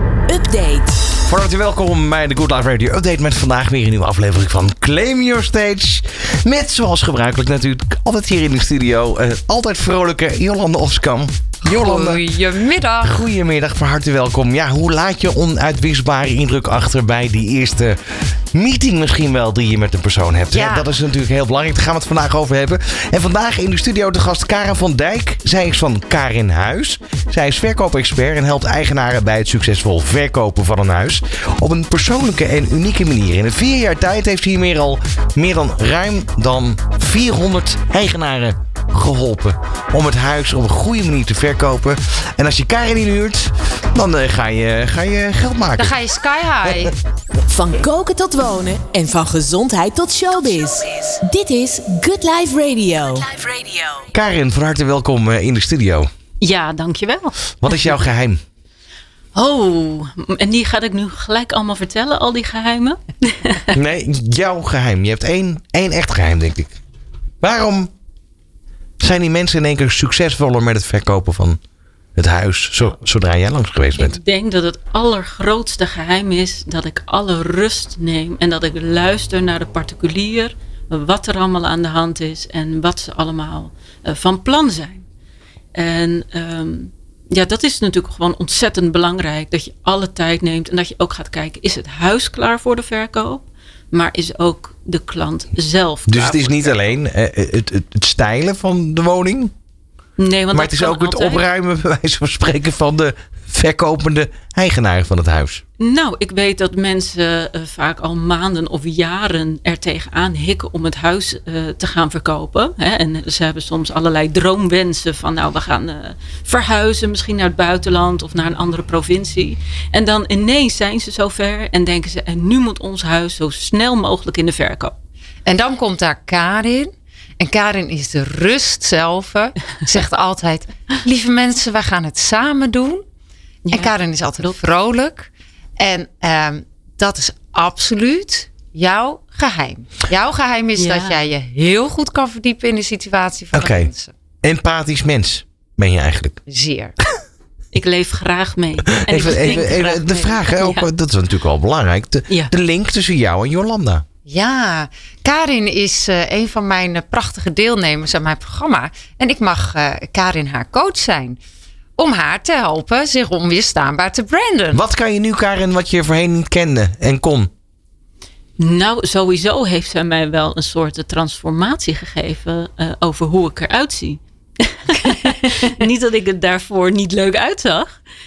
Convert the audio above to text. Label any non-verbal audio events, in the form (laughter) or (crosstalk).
Update. Van harte welkom bij de Good Life Radio Update met vandaag weer een nieuwe aflevering van Claim Your Stage. Met zoals gebruikelijk natuurlijk altijd hier in de studio eh, altijd vrolijke Jolande Oskam. Jolanda. Goedemiddag. Goedemiddag, van harte welkom. Ja, hoe laat je onuitwisbare indruk achter bij die eerste meeting misschien wel die je met een persoon hebt? Ja. Dat is natuurlijk heel belangrijk. Daar gaan we het vandaag over hebben. En vandaag in de studio de gast Karen van Dijk. Zij is van Karin Huis. Zij is verkoopexpert en helpt eigenaren bij het succesvol verkopen van een huis. Op een persoonlijke en unieke manier. In een vier jaar tijd heeft ze hiermee al meer dan ruim dan 400 eigenaren geholpen om het huis op een goede manier te verkopen. En als je Karin inhuurt, dan eh, ga, je, ga je geld maken. Dan ga je sky high. (laughs) Van koken tot wonen en van gezondheid tot showbiz. Dit is Good Life Radio. Live Radio. Karin, van harte welkom eh, in de studio. Ja, dankjewel. Wat is jouw geheim? (laughs) Oh, en die ga ik nu gelijk allemaal vertellen, al die geheimen? Nee, jouw geheim. Je hebt één, één echt geheim, denk ik. Waarom zijn die mensen in één keer succesvoller met het verkopen van het huis zo, zodra jij langs geweest bent? Ik denk dat het allergrootste geheim is dat ik alle rust neem en dat ik luister naar de particulier, wat er allemaal aan de hand is en wat ze allemaal eh, van plan zijn. En ehm, ja, dat is natuurlijk gewoon ontzettend belangrijk dat je alle tijd neemt en dat je ook gaat kijken, is het huis klaar voor de verkoop? Maar is ook de klant zelf Dus het is niet alleen het, het, het stijlen van de woning, Nee, want maar het is ook het opruimen, bij wijze van spreken, van de verkopende eigenaar van het huis. Nou, ik weet dat mensen eh, vaak al maanden of jaren er tegenaan hikken om het huis eh, te gaan verkopen. Hè? En ze hebben soms allerlei droomwensen van nou, we gaan eh, verhuizen, misschien naar het buitenland of naar een andere provincie. En dan ineens zijn ze zover en denken ze, en nu moet ons huis zo snel mogelijk in de verkoop. En dan komt daar Karin. En Karin is de rust zelf. Zegt altijd, lieve mensen, wij gaan het samen doen. Ja, en Karin is altijd vrolijk. En ehm, dat is absoluut jouw geheim. Jouw geheim is Ja. dat jij je heel goed kan verdiepen in de situatie van Oké. de mensen. Empathisch mens ben je eigenlijk. Zeer. (laughs) Ik leef graag mee. En ik Even, even, de mee. vraag, hè, ook, Ja. dat is natuurlijk wel belangrijk. De, Ja. de link tussen jou en Jolanda. Ja, Karin is eh, een van mijn eh, prachtige deelnemers aan mijn programma. En ik mag eh, Karin haar coach zijn. Om haar te helpen zich onweerstaanbaar te branden. Wat kan je nu, Karin, wat je voorheen niet kende en kon? Nou, sowieso heeft zij mij wel een soort transformatie gegeven eh, over hoe ik eruit zie. (laughs) niet dat ik het daarvoor niet leuk uitzag,